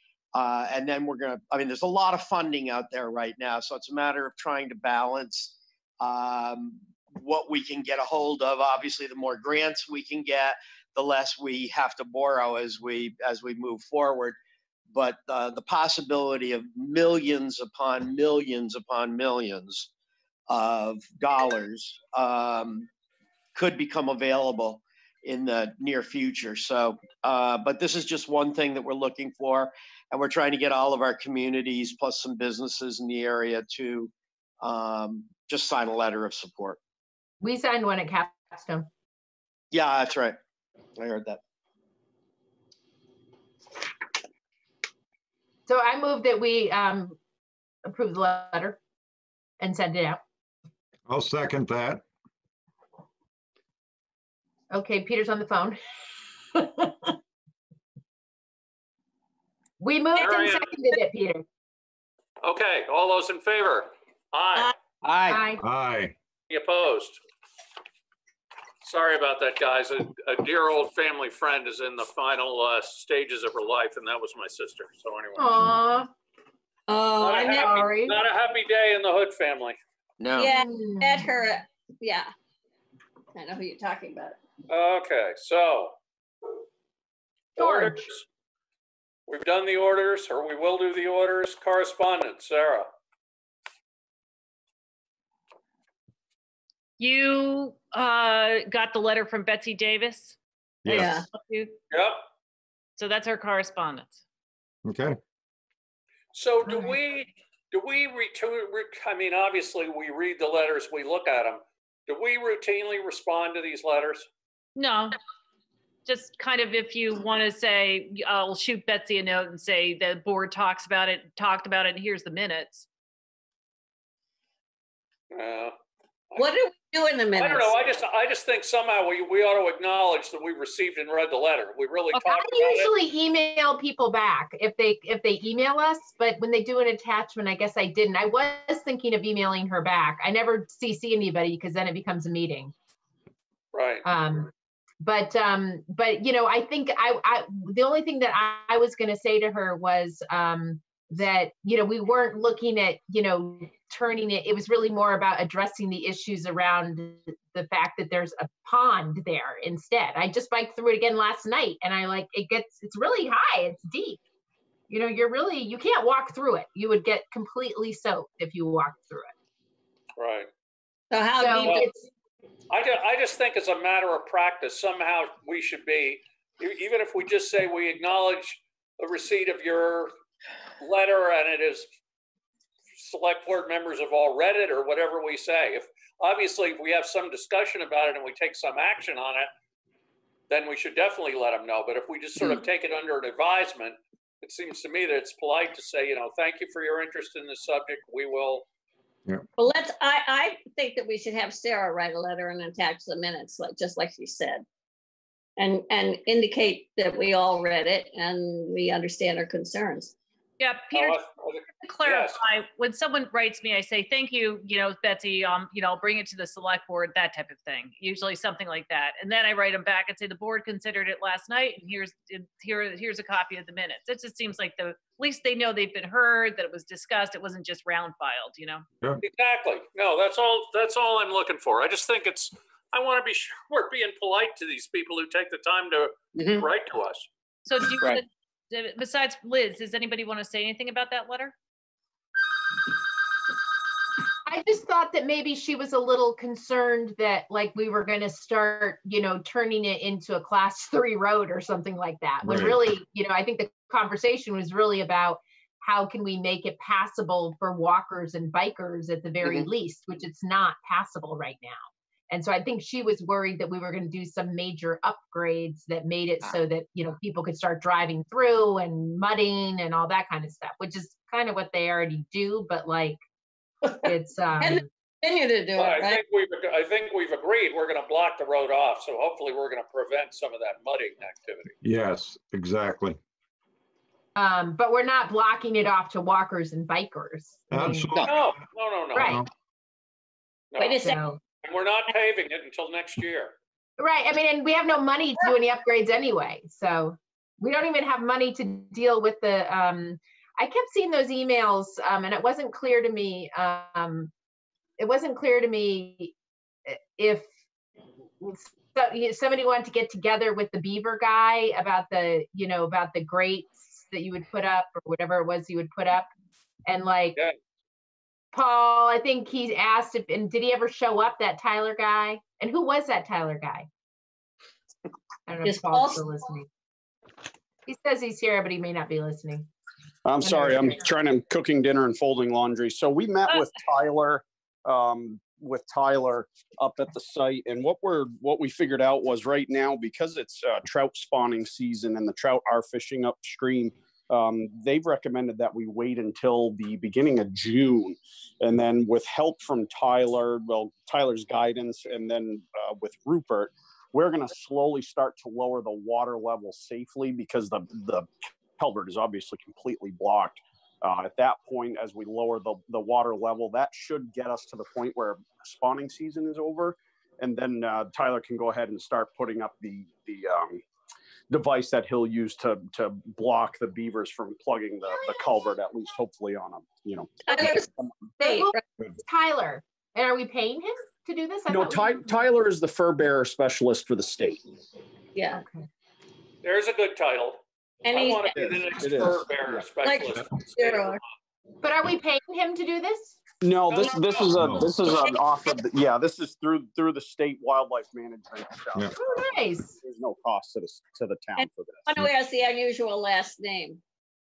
Uh, and then we're gonna, I mean, there's a lot of funding out there right now, so it's a matter of trying to balance um, what we can get a hold of. Obviously, the more grants we can get, the less we have to borrow as we as we move forward. But uh, the possibility of millions upon millions upon millions of dollars um, could become available in the near future. So, uh, but this is just one thing that we're looking for, and we're trying to get all of our communities plus some businesses in the area to um, just sign a letter of support. We signed one at Capstone. Yeah, that's right. I heard that. So I move that we um approve the letter and send it out. I'll second that. Okay, Peter's on the phone. We moved and Marion. seconded it, Peter. Okay, all those in favor? Aye. Aye. Aye. Aye. Any opposed? Sorry about that, guys. A, a dear old family friend is in the final uh, stages of her life, and that was my sister. So anyway, Aw. oh, Not I a met, happy- Sorry. not a happy day in the Hood family. No. yeah, met her, yeah. I know who you're talking about. Okay, so. George. orders. We've done the orders, or we will do the orders. Correspondence, Sarah. You uh, got the letter from Betsy Davis? Yeah. You- Yep. So that's our correspondence. Okay. So do we, do we return, I mean, obviously, we read the letters, we look at them. Do we routinely respond to these letters? No, just kind of if you want to say, I'll shoot Betsy a note and say the board talks about it, talked about it, and here's the minutes. Uh, What do we do in the minutes? I don't know, I just, I just think somehow we, we ought to acknowledge that we received and read the letter. We really Okay. talked about I it. usually email people back if they, if they email us, but when they do an attachment, I guess I didn't. I was thinking of emailing her back. I never CC anybody because then it becomes a meeting. Right, Um, but, um, but, you know, I think I, I, the only thing that I, I was gonna say to her was, um, that, you know, we weren't looking at, you know, turning it, it was really more about addressing the issues around the fact that there's a pond there instead. I just biked through it again last night and I like, it gets, it's really high, it's deep. You know, you're really, you can't walk through it. You would get completely soaked if you walked through it. right. So how So deep, it's, I ju- I just think as a matter of practice, somehow we should be, even if we just say we acknowledge the receipt of your letter and it is select board members have all read it or whatever we say. If, obviously, if we have some discussion about it and we take some action on it, then we should definitely let them know. But if we just sort of hmm. take it under an advisement, it seems to me that it's polite to say, you know, thank you for your interest in this subject. We will, well, let's, I, I think that we should have Sarah write a letter and attach the minutes, like, just like she said. And, and indicate that we all read it and we understand her concerns. Yeah, Peter, Oh, to clarify, when someone writes me, I say, thank you, you know, Betsy, um, you know, I'll bring it to the select board, that type of thing. Usually something like that. And then I write them back and say, the board considered it last night and here's, here, here's a copy of the minutes. It just seems like the, at least they know they've been heard, that it was discussed. It wasn't just round filed, you know? Exactly. No, that's all, that's all I'm looking for. I just think it's, I want to be sure we're being polite to these people who take the time to Mhm. write to us. So do you, Right. wanna- uh, besides Liz, does anybody want to say anything about that letter? I just thought that maybe she was a little concerned that like we were gonna start, you know, turning it into a class three road or something like that. When Right. really, you know, I think the conversation was really about how can we make it passable for walkers and bikers at the very Mhm. least, which it's not passable right now. And so I think she was worried that we were gonna do some major upgrades that made it so that, you know, people could start driving through and mudding and all that kind of stuff, which is kind of what they already do, but like, it's, um. And Continue to do Well, I it, right? think we've, I think we've agreed, we're going to block the road off. So hopefully we're going to prevent some of that mudding activity. Yes, exactly. Um, but we're not blocking it off to walkers and bikers. I mean, No, no, no, no. Right. no. Wait a second. And we're not paving it until next year. Right, I mean, and we have no money to do any upgrades anyway, so we don't even have money to deal with the, um, I kept seeing those emails, um, and it wasn't clear to me, um, it wasn't clear to me if so- somebody wanted to get together with the Beaver guy about the, you know, about the grates that you would put up or whatever it was you would put up. And like, Yeah. Paul, I think he asked if, and did he ever show up, that Tyler guy? And who was that Tyler guy? I don't know if Paul's Paul still listening. He says he's here, but he may not be listening. I'm sorry, I'm trying to cooking dinner and folding laundry. So we met with Tyler, um, with Tyler up at the site, and what we're what we figured out was right now because it's uh, trout spawning season and the trout are fishing upstream. Um, they've recommended that we wait until the beginning of June, and then with help from Tyler, well, Tyler's guidance, and then uh, with Rupert, we're going to slowly start to lower the water level safely because the the culvert is obviously completely blocked. Uh, at that point, as we lower the, the water level, that should get us to the point where spawning season is over. And then uh, Tyler can go ahead and start putting up the, the um, device that he'll use to, to block the beavers from plugging the, the culvert, at least hopefully on a, you know. State, um, right? Tyler, and are we paying him to do this? I No, thought we Tyler is the fur bearer specialist for the state. Yeah, Okay. There's a good title. and I he's, want to be the next fur bearer yeah. specialist. Like- in the state of Zero. Vermont. But are we paying him to do this? No, No, this this is a this is an offer. that- Yeah, this is through through the state wildlife management stuff. Yeah. Oh, nice. There's no cost to the to the town And- for this. one who has the unusual last name